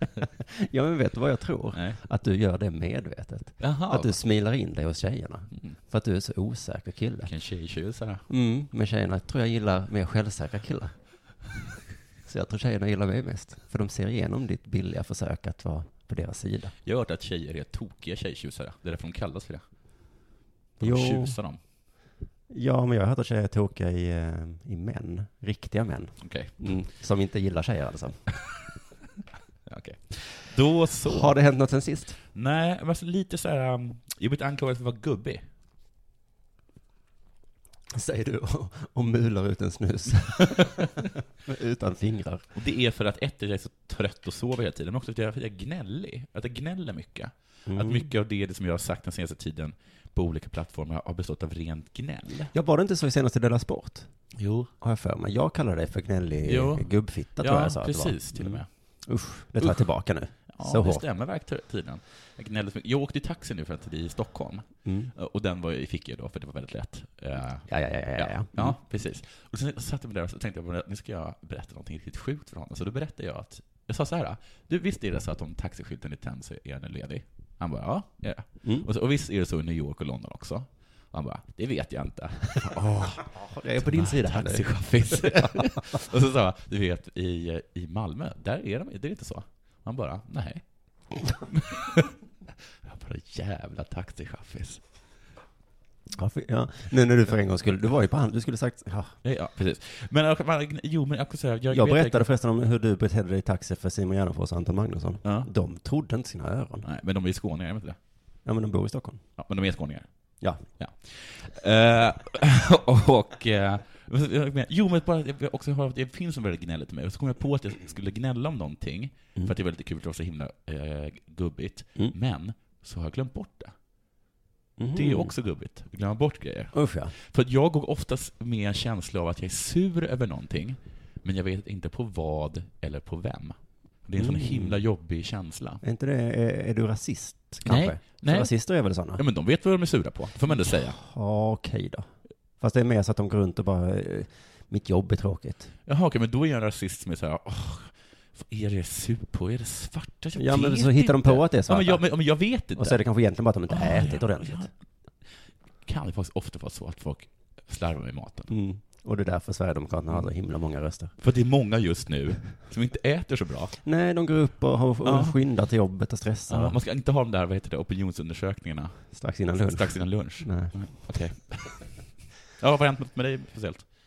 Ja, men vet du vad jag tror? Nej. Att du gör det medvetet. Jaha. Att du smilar in dig hos tjejerna. För att du är så osäker kille. Mm, Vilken tjejtjusare. Mm, men tjejerna tror jag gillar mer självsäkra killar. Så jag tror tjejerna gillar mig mest. För de ser igenom ditt billiga försök att vara på deras sida. Jag har hört att tjejer är tokiga tjejtjusare. Det är därför de kallas för det. De Jo. tjusar dem. Ja, men jag har hört att tjejer är tokiga i, eh, i män. Riktiga män. Okej. Mm, som inte gillar tjejer alltså. Ja, okej. Då så. Har det hänt något sen sist? Nej, men alltså lite så här. um, Jag blivit anklagad för att vara gubbig. Säger du och, och mular ut en snus. Utan fingrar. Och det är för att ett, jag är så trött och sover hela tiden, men också för att jag- för att jag är gnällig. Att jag gnäller mycket. Mm. Att mycket av det som jag har sagt den senaste tiden på olika plattformar har bestått av rent gnäll. Jag var det inte så i senaste Della Sport? Jo. Har jag för mig. Jag kallar dig för gnällig Jo. gubbfitta tror Ja, jag sa att det var. Mm. precis, till och med. Usch, det tar jag Usch. tillbaka nu. Ja, så det hårt. stämmer verkligen. Jag, gnällde så mycket. jag åkte i taxi nu för att det är i Stockholm, Eh, Mm. och den var, fick jag då för det var väldigt lätt. Eh, Ja, ja, ja, ja, Mm. ja. Ja, ja, precis. Och sen satt jag mig där och tänkte jag, nu ska jag berätta någonting riktigt sjukt för honom. Så då berättade jag att, jag sa så här, du visst är det så att om taxiskylten är tänd så är den ledig? Han bara, ja, det är det. Mm. Och, så, och visst är det så i New York och London också? Och han bara, det vet jag inte. Mm. Jag är på din sida här nu. Taxichaffis. och så sa jag, du vet i, i Malmö, där är de, det är inte så. Han bara, nej. jag bara, jävla taxichaffis. Ja, för, ja. Nu när du för en gång skulle, du var ju på hand, du skulle sagt, ja. Ja, Ja, precis. Men, jag- man- jo, men jag, kan säga, jag, Jag vet- berättade förresten om hur du betedde dig i taxi för Simon Gärdenfors och Anton Magnusson. Ja. De trodde inte sina öron. Nej, men de är ju skåningar, är de inte det? Ja, men de bor i Stockholm. Ja, men de är skåningar. Ja. Eh, och... eh, vad ska jag mena? jo, men bara att jag också hör att det finns som väldigt gnälligt till mig. Och så kom jag på att jag skulle gnälla om någonting, för att det var lite kul, för det var så himla eh, gubbigt. Mm. Men så har jag glömt bort det. Mhm. Det är också gubbigt, att glömma bort grejer. Usch ja. För att jag går oftast med en känsla av att jag är sur över någonting, men jag vet inte på vad eller på vem. Det är en sån Mm. himla jobbig känsla. Är inte det, är, är du rasist kanske? Nej. För Nej. Rasister är väl sådana? Ja, men de vet vad de är sura på, får man ändå säga. Ja, okej då. Fast det är mer så att de går runt och bara, eh, mitt jobb är tråkigt. Jaha, okej, men då är jag en rasist som är såhär, åh, vad är det jag är sur på? Är det svarta? Jag Ja, men vet så hittar de inte." på att det är Ja, men svarta. jag, men, ja, men jag vet inte. Och så är det kanske egentligen bara att de inte Ah, har ätit ja, ordentligt. Kan det faktiskt ofta vara så att folk slarvar med maten? Mm. Och det är därför Sverigedemokraterna har så Mm. himla många röster. För det är många just nu som inte äter så bra. Nej, de går upp och, har- och Ja. skyndar till jobbet och stressar Man ska inte ha de där, vad heter det, opinionsundersökningarna strax innan lunch. strax innan lunch. Nej. Nej, Okej. ja, vad har hänt med dig speciellt?